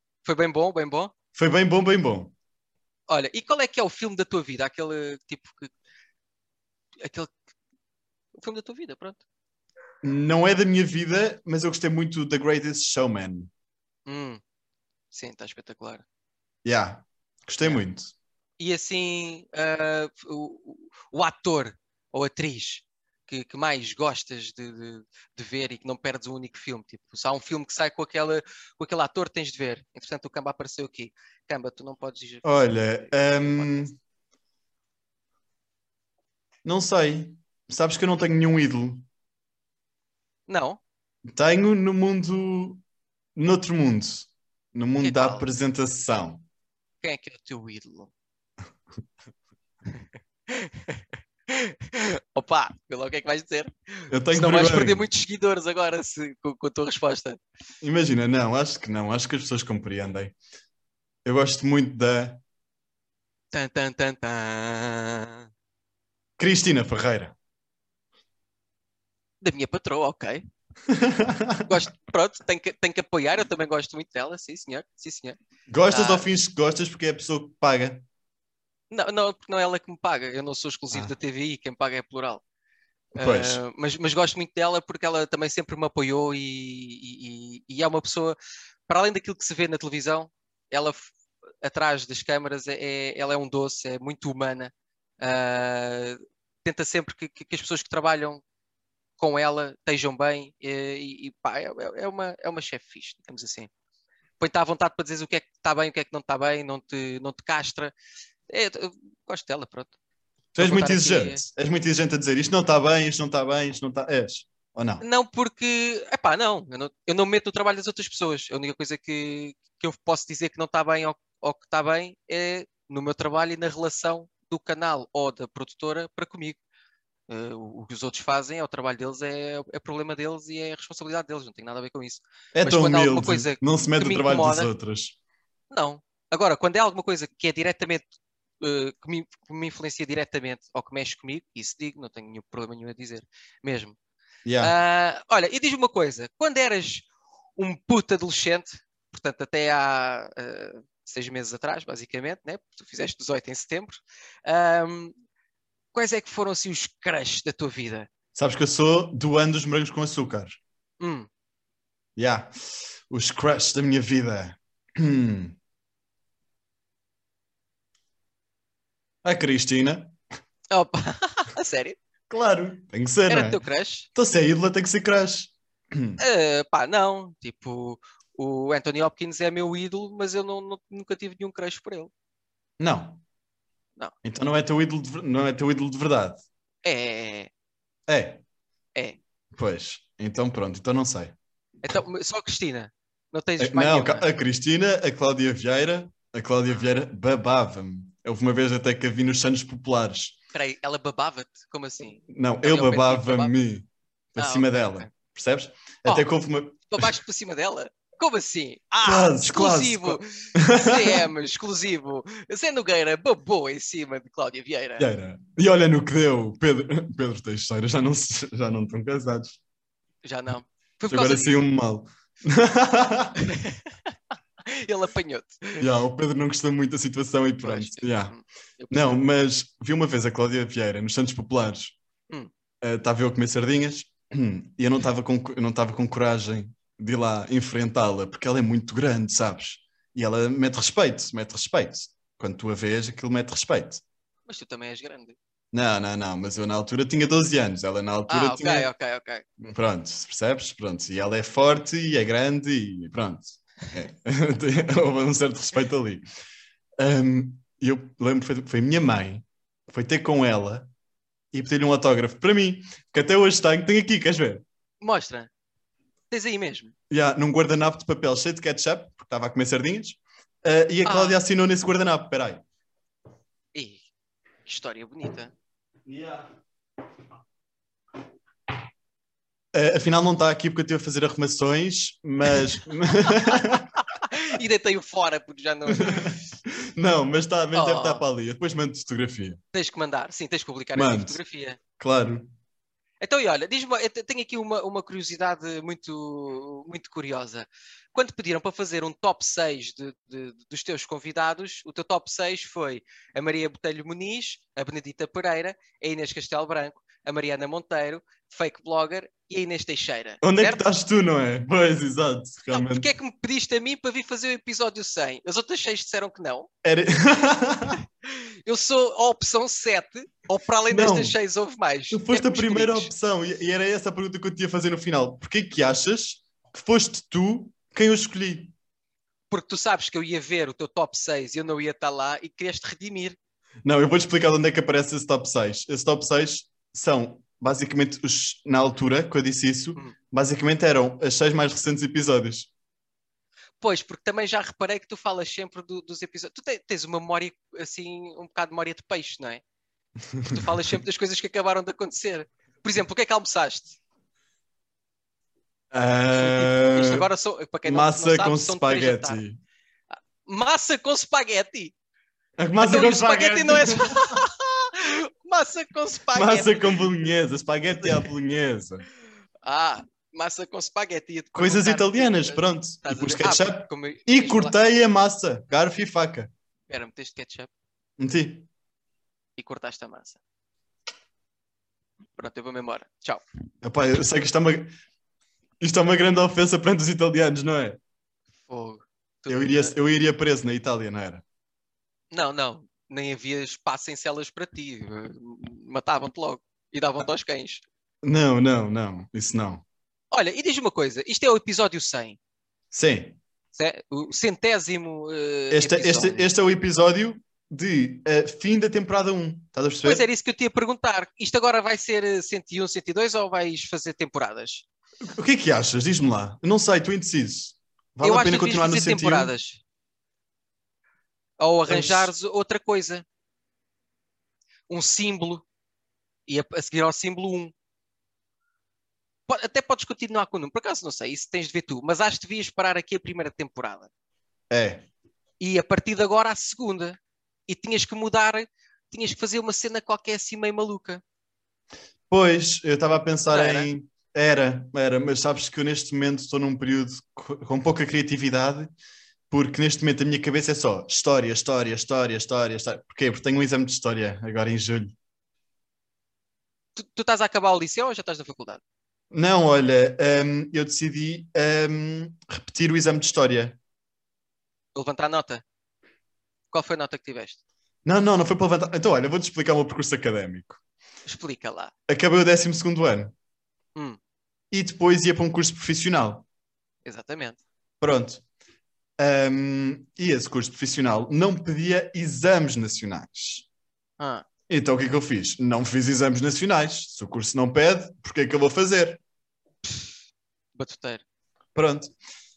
Foi bem bom, bem bom. Foi bem bom, bem bom. Olha, e qual é que é o filme da tua vida? Aquele tipo que. Aquele. O filme da tua vida, pronto. Não é da minha vida, mas eu gostei muito da Greatest Showman. Hum. Sim, está espetacular. Yeah, gostei Yeah. muito. E assim, ah, o, o- o ator ou atriz que, que mais gostas de, de- de ver e que não perdes um único filme? Tipo, se há um filme que sai com, aquela, com aquele ator, tens de ver. Entretanto, o Camba apareceu aqui. Camba, tu não podes ir. Olha, hum, não sei. Sabes que eu não tenho nenhum ídolo. Não. Tenho no mundo. Noutro mundo. No mundo Que da tal? apresentação. Quem é que é o teu ídolo? Opa, pelo o que é que vais dizer? Eu tenho Senão vais primeiro. perder muitos seguidores agora se- com, com a tua resposta. Imagina, não, acho que não. Acho que as pessoas compreendem. Eu gosto muito da Tan, tan, tan, tan. Cristina Ferreira. Da minha patroa, ok. Gosto, pronto, tenho que, tenho que apoiar, eu também gosto muito dela, sim senhor, sim senhor. Gostas Ah. ou fins que gostas porque é a pessoa que paga. Não, não, porque não é ela que me paga, eu não sou exclusivo Ah. da TVI, quem paga é plural. Pois. Ah, mas, mas gosto muito dela porque ela também sempre me apoiou e, e- e- e é uma pessoa, para além daquilo que se vê na televisão, ela f- atrás das câmaras é, é- ela é um doce, é muito humana. Ah, tenta sempre que, que- que as pessoas que trabalham com ela estejam bem eh, e, e pá, é, é- é uma, é uma chefe fixe, digamos assim. Põe-te à vontade para dizer o que é que está bem, o que é que não está bem, não te, não te castra. É, eu gosto dela, pronto. Tu és vou muito dar aqui- exigente. És muito exigente a dizer isto não está bem, isto não está bem, isto não está. És. Ou não? Não, porque, epá, não, eu não, eu não me meto no trabalho das outras pessoas. A única coisa que, que eu posso dizer que não está bem ou, ou que está bem é no meu trabalho e na relação do canal ou da produtora para comigo. Eh, o, o que os outros fazem é o trabalho deles, é, é problema deles e é a responsabilidade deles, não tem nada a ver com isso. É Mas tão quando há alguma humilde. coisa não se mete que no me trabalho dos incomoda- outros. Não. Agora, quando é alguma coisa que é diretamente, eh, que me, que me influencia diretamente ou que mexe comigo, isso digo, não tenho nenhum problema nenhum a dizer, mesmo. Yeah. Ah, olha, e diz-me uma coisa: quando eras um puto adolescente, portanto, até há ah, seis meses atrás, basicamente, né? porque tu fizeste 18 em setembro, ahm, quais é que foram assim os crushes da tua vida? Sabes que eu sou do ano dos morangos com açúcar. Hum, Yeah. Os crush da minha vida. Hum. A Cristina. opa, a sério? Claro, tem que ser, Era não é? teu crush? Então se é ídola tem que ser crush. Ah, pá, não. Tipo, o Anthony Hopkins é meu ídolo, mas eu não- não- nunca tive nenhum crush por ele. Não. Não. Então não é teu ídolo de, ver- não é teu ídolo de verdade. É. É. É. Pois. Então pronto, então não sei. Então, só a Cristina. Não é? Ah. tens A- mais É, não, nenhuma? a Cristina, a Cláudia Vieira, a Cláudia Vieira babava-me. Houve uma vez até que a vi nos Santos Populares. Peraí, ela babava-te? Como assim? Não, Ela eu é o Pedro que babava-me para Ah, cima ok, dela. ok. Percebes? Oh. Até que houve uma. babaste por cima dela? Como assim? Ah, Quase, quase, exclusivo! CM, exclusivo! Zé Nogueira babou em cima de Cláudia Vieira. Vieira. E olha no que deu. Pedro, Pedro Teixeira já não, se- já não estão casados. Já não. Foi por Agora causa disso. saiu-me mal. Ele apanhou-te. Já, o Pedro não gostou muito da situação e pronto. Pois, eu- já. eu Não, percebo. mas vi uma vez a Cláudia Vieira nos Santos Populares. Hum. Eh, Estava eu a comer sardinhas e eu não estava com, eu não estava com coragem de ir lá enfrentá-la, porque ela é muito grande, sabes? E ela mete respeito, mete respeito. Quando tu a vês, aquilo mete respeito. Mas tu também és grande. Não, não, não, mas eu na altura tinha 12 anos, ela na altura Ah, ok, tinha. ok, ok. Pronto, percebes? Pronto, e ela é forte e é grande e pronto. É. Houve um certo respeito ali. Ahm, E eu lembro que foi, foi a minha mãe, que foi ter com ela e pedir-lhe um autógrafo para mim, que até hoje tenho, tenho aqui, queres ver? Mostra. Tens aí mesmo. Já, num guardanapo de papel cheio de ketchup, porque estava a comer sardinhas, ah, e a Ah. Cláudia assinou nesse guardanapo, peraí. Ih, que história bonita. Ah, afinal não está aqui porque eu estive a fazer arrumações, mas... E deitei-o fora porque já não. não, mas, está, mas deve Oh. estar para ali. Eu depois mando fotografia. tens que mandar. Sim, tens que publicar a Mando. fotografia. Claro. Então, e olha, diz-me, eu te- tenho aqui uma, uma curiosidade muito, muito curiosa. Quando pediram para fazer um top 6 de- de- dos teus convidados, o teu top 6 foi a Maria Botelho Muniz, a Benedita Pereira, a Inês Castelo Branco, a Mariana Monteiro, Fake Blogger e a Inês Teixeira. Onde é que certo? estás tu, não é? Pois, exato, Não, realmente. porque é que me pediste a mim para vir fazer o episódio 100? As outras 6 disseram que não. Era- Eu sou a opção 7, ou para além Não. destas 6 houve mais. É tu Quero foste que a me primeira expliques. opção e, e era essa a pergunta que eu te ia fazer no final. Porquê que achas que foste tu quem eu escolhi? porque tu sabes que eu ia ver o teu top 6 e eu não ia estar lá e querias te redimir. Não, eu vou-te explicar de onde é que aparece esse top 6. Esse top 6 são basicamente, os- na altura que eu disse isso, Hum. basicamente eram as seis mais recentes episódios. Pois, porque também já reparei que tu falas sempre do- dos episódios. Tu te- tens uma memória assim, um bocado de memória de peixe, não é? Porque tu falas sempre das coisas que acabaram de acontecer. Por exemplo, o que é que almoçaste? Ah, Isto agora são, para quem não, massa não sabe, com são três da tarde. espaguete. Massa com espaguete. Ah, Massa Então, com o espaguete espaguete. não é massa com espaguete. Massa com bolonhesa. Espaguete à bolonhesa. Ah, massa com espaguete. Ia-te Coisas perguntar- italianas, eh, pronto. estás E a pus ver? Ah, ketchup. como eu- E ias falar- cortei a massa. Garfo e faca. Espera, meteste ketchup Meti. e cortaste a massa. Pronto, eu vou-me embora. Tchau. Epá, eu sei que isto é uma, isto é uma grande ofensa perante os italianos, não é? Fogo. Tudo é? Eu iria, na- eu iria preso na Itália, não era? Não, não. Nem havia espaço em celas para ti. Eh, Matavam-te logo e davam-te aos cães. Não, não, não. Isso não. Olha, e diz-me uma coisa: isto é o episódio 100, Sim. ce- o centésimo. eh, Este, este, episódio. este é o episódio de eh, fim da temporada 1. Estás a perceber? Pois era isso que eu te ia perguntar. Isto agora vai ser eh, 101, 102 ou vais fazer temporadas? O que é que achas? Diz-me lá. Eu não sei, tu indeciso. Vale eu a acho pena que devias continuar no fazer 101? temporadas. Ou arranjares outra coisa. Um símbolo. E a, a seguir ao símbolo 1. Po- até podes continuar com o número. Por acaso não sei, isso tens de ver tu. Mas acho que devias parar aqui a primeira temporada. É. E a partir de agora a segunda. E tinhas que mudar, tinhas que fazer uma cena qualquer assim meio maluca. Pois, eu estava a pensar Não era? em. Era, era, mas sabes que eu neste momento estou num período co- com pouca criatividade, porque neste momento a minha cabeça é só história, história, história, história, história. Porquê? Porque tenho um exame de história agora em julho. Tu, tu estás a acabar o liceu ou já estás na faculdade? Não, olha, hum, eu decidi hum, repetir o exame de história. Vou levantar a nota. Qual foi a nota que tiveste? Não, não, não foi para levantar. Então, olha, vou-te explicar o meu percurso académico. Explica lá. Acabei o 12 segundo ano Hum. e depois ia para um curso profissional. Exatamente. Pronto. Hum, e esse curso profissional não pedia exames nacionais. Ah, Então o que é que eu fiz? Não fiz exames nacionais. Se o curso não pede, porque é que eu vou fazer? batuteiro. Pronto.